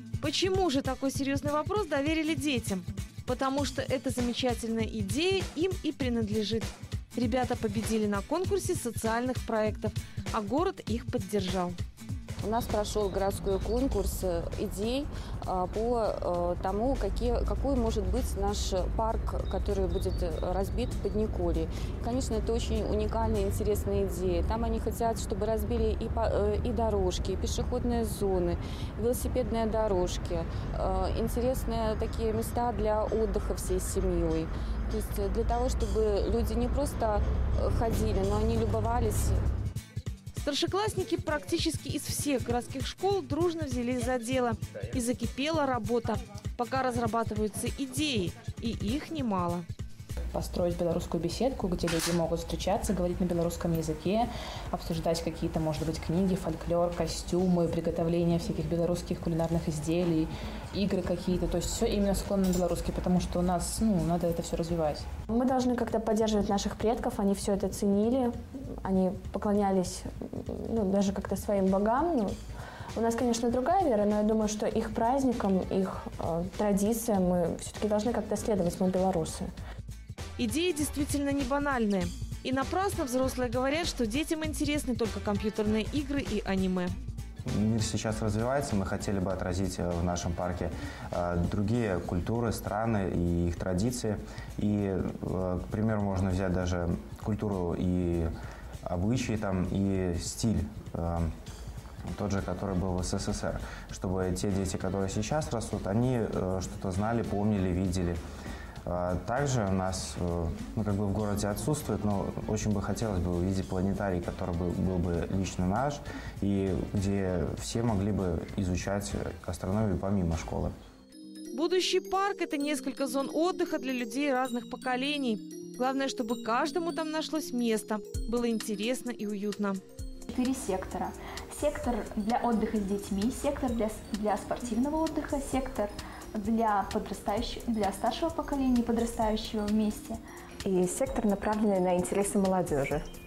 Почему же такой серьезный вопрос доверили детям? Потому что эта замечательная идея им и принадлежит. Ребята победили на конкурсе социальных проектов, а город их поддержал. У нас прошел городской конкурс э, идей э, по э, тому, какие, какой может быть наш парк, который будет разбит в Поднеколье. Конечно, это очень уникальная, интересная идея. Там они хотят, чтобы разбили и, и дорожки, и пешеходные зоны, велосипедные дорожки, интересные такие места для отдыха всей семьей. То есть для того, чтобы люди не просто ходили, но они любовались Старшеклассники практически из всех городских школ дружно взялись за дело. И закипела работа. Пока разрабатываются идеи, и их немало построить белорусскую беседку, где люди могут встречаться, говорить на белорусском языке, обсуждать какие-то, может быть, книги, фольклор, костюмы, приготовление всяких белорусских кулинарных изделий, игры какие-то. То есть все именно склонно на белорусский, потому что у нас, ну, надо это все развивать. Мы должны как-то поддерживать наших предков, они все это ценили, они поклонялись ну, даже как-то своим богам. Ну, у нас, конечно, другая вера, но я думаю, что их праздникам, их э, традициям мы все-таки должны как-то следовать, мы белорусы. Идеи действительно не банальные. И напрасно взрослые говорят, что детям интересны только компьютерные игры и аниме. Мир сейчас развивается, мы хотели бы отразить э, в нашем парке э, другие культуры, страны и их традиции. И, э, к примеру, можно взять даже культуру и обычаи, там, и стиль тот же, который был в СССР, чтобы те дети, которые сейчас растут, они что-то знали, помнили, видели. А также у нас, э, ну, как бы в городе отсутствует, но очень бы хотелось бы увидеть планетарий, который бы, был бы лично наш, и где все могли бы изучать астрономию помимо школы. Будущий парк – это несколько зон отдыха для людей разных поколений. Главное, чтобы каждому там нашлось место, было интересно и уютно. Четыре сектора. Сектор для отдыха с детьми, сектор для, для спортивного отдыха, сектор – для подрастающего, для старшего поколения и подрастающего вместе. И сектор, направленный на интересы молодежи.